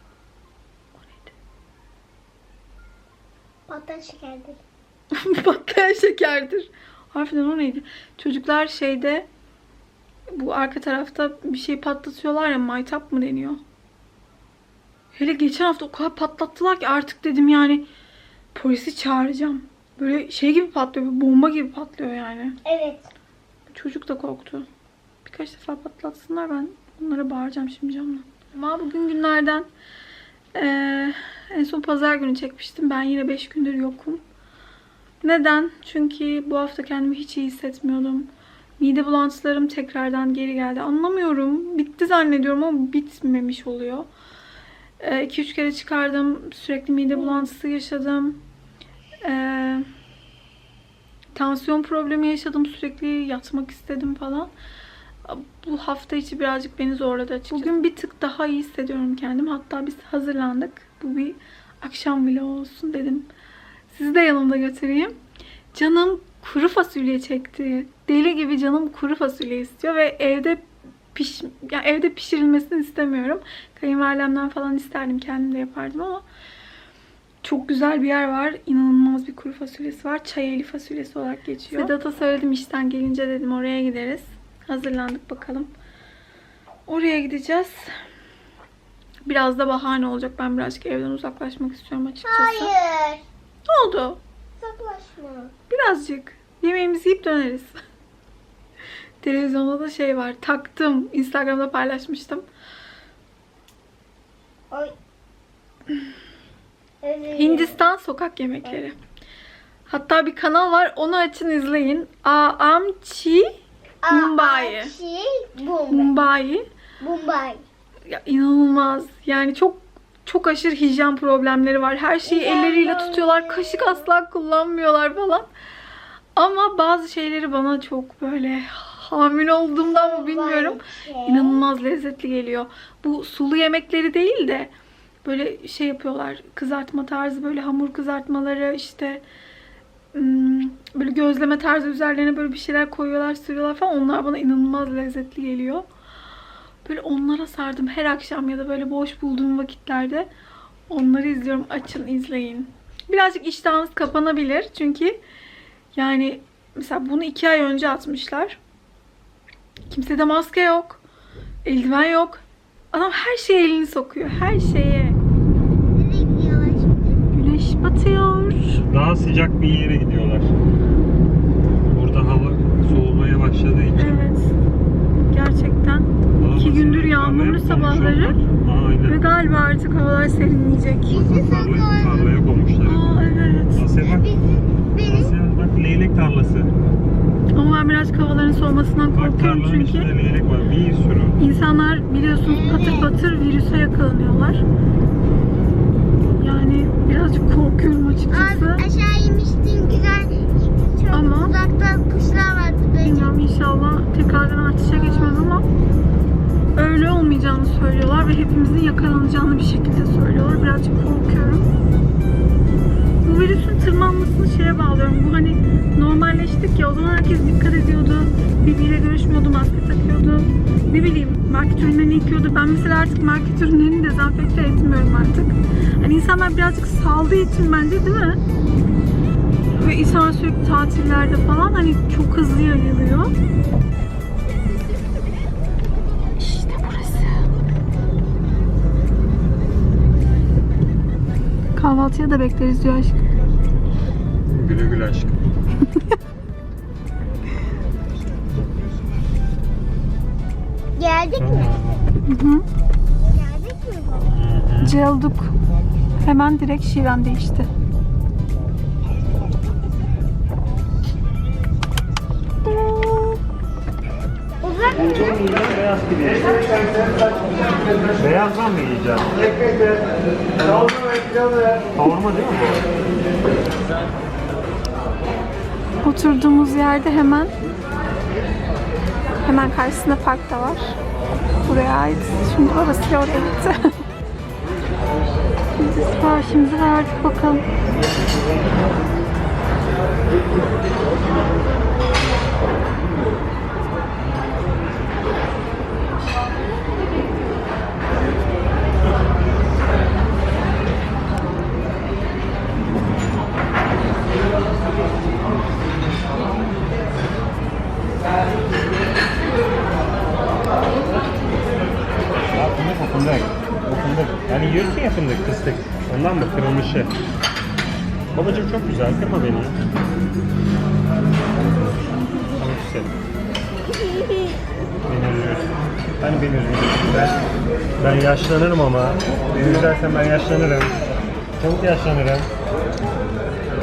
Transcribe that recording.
patlayan şekerdir. Patlayan şekerdir. Harbiden o neydi? Çocuklar şeyde bu arka tarafta bir şey patlatıyorlar ya maytap mı deniyor? Hele geçen hafta o kadar patlattılar ki artık dedim yani polisi çağıracağım. Böyle şey gibi patlıyor, böyle bomba gibi patlıyor yani. Evet. Çocuk da korktu. Birkaç defa patlatsınlar ben onlara bağıracağım şimdi camdan. Ama bugün günlerden eee, en son pazar günü çekmiştim. Ben yine 5 gündür yokum. Neden? Çünkü bu hafta kendimi hiç iyi hissetmiyordum. Mide bulantılarım tekrardan geri geldi. Anlamıyorum. Bitti zannediyorum ama bitmemiş oluyor. 2-3 kere çıkardım. Sürekli mide bulantısı yaşadım. Eee tansiyon problemi yaşadım. Sürekli yatmak istedim falan. Bu hafta içi birazcık beni zorladı açıkçası. Bugün bir tık daha iyi hissediyorum kendimi. Hatta biz hazırlandık. Bu bir akşam bile olsun dedim. Sizi de yanımda götüreyim. Canım kuru fasulye çekti. Deli gibi canım kuru fasulye istiyor ve evde piş yani evde pişirilmesini istemiyorum. Kayınvalidemden falan isterdim kendim de yapardım ama çok güzel bir yer var. İnanılmaz bir kuru fasulyesi var. Çayeli fasulyesi olarak geçiyor. Sedat'a söyledim işten gelince dedim oraya gideriz. Hazırlandık bakalım. Oraya gideceğiz. Biraz da bahane olacak. Ben birazcık evden uzaklaşmak istiyorum açıkçası. Hayır. Ne oldu? Saklaşma. Birazcık. Yemeğimizi yiyip döneriz. Televizyonda da şey var. Taktım. Instagram'da paylaşmıştım. Evet. Hindistan sokak yemekleri. Hatta bir kanal var. Onu açın izleyin. Aamchi Mumbai. Bombay. Mumbai. Bombay. Ya inanılmaz. Yani çok çok aşırı hijyen problemleri var. Her şeyi elleriyle tutuyorlar. Kaşık asla kullanmıyorlar falan. Ama bazı şeyleri bana çok böyle hamile olduğumdan mı bilmiyorum. İnanılmaz lezzetli geliyor. Bu sulu yemekleri değil de böyle şey yapıyorlar. Kızartma tarzı böyle hamur kızartmaları işte böyle gözleme tarzı üzerlerine böyle bir şeyler koyuyorlar, sürüyorlar falan. Onlar bana inanılmaz lezzetli geliyor. Böyle onlara sardım her akşam ya da böyle boş bulduğum vakitlerde onları izliyorum. Açın izleyin. Birazcık iştahınız kapanabilir. Çünkü yani mesela bunu iki ay önce atmışlar. Kimsede maske yok. Eldiven yok. Adam her şeye elini sokuyor. Her şeye. Nereye gidiyorlar şimdi? Güneş batıyor. Daha sıcak bir yere gidiyorlar. Burada hava soğumaya başladığı için. Evet. Gerçekten. Daha İki gündür yağmurlu sabahları. konmuşlar. Ve Aynen. galiba artık havalar serinleyecek. Bizi Tarlaya, tarlaya konmuşlar. Aa evet. Asya bak. Asya bak leylek tarlası. Ama ben biraz havaların soğumasından Bak korkuyorum tarlanın çünkü. var. Bir sürü. İnsanlar biliyorsunuz patır patır virüse yakalanıyorlar. Yani birazcık korkuyorum Abi açıkçası. aşağı inmiştin güzel. Çok Ama- uzakta kuşlar vardı böyle. Bilmiyorum inşallah tekrardan artışa geçmez ama öyle olmayacağını söylüyorlar ve hepimizin yakalanacağını bir şekilde söylüyorlar. Birazcık korkuyorum. Bu virüsün tırmanmasını şeye bağlıyorum. Bu hani normalleştik ya o zaman herkes dikkat ediyordu. Birbiriyle görüşmüyordu, maske takıyordu. Ne bileyim market ürünlerini yıkıyordu. Ben mesela artık market ürünlerini dezenfekte etmiyorum artık. Hani insanlar birazcık saldığı için bence değil mi? Ve insanlar sürekli tatillerde falan hani çok hızlı yayılıyor. İşte burası. Kahvaltıya da bekleriz diyor aşkım. Güle güle aşkım. Geldik mi? Hı hı. Geldik mi? Cılduk. Hemen direkt şiven değişti. Uzak mı? Beyaz pide. Beyazdan mı yiyeceğim? Kavurma değil mi bu? Oturduğumuz yerde hemen hemen karşısında park da var. Buraya ait. Şimdi babası oraya gitti. De siparişimizi verdik bakalım. Kırılmışı. Babacım çok güzel. Kırma beni. Çok güzel. Beni üzüyorsun. Hani beni üzüyorsun. Ben, ben yaşlanırım ama. Beni üzersen ben yaşlanırım. Çok yaşlanırım.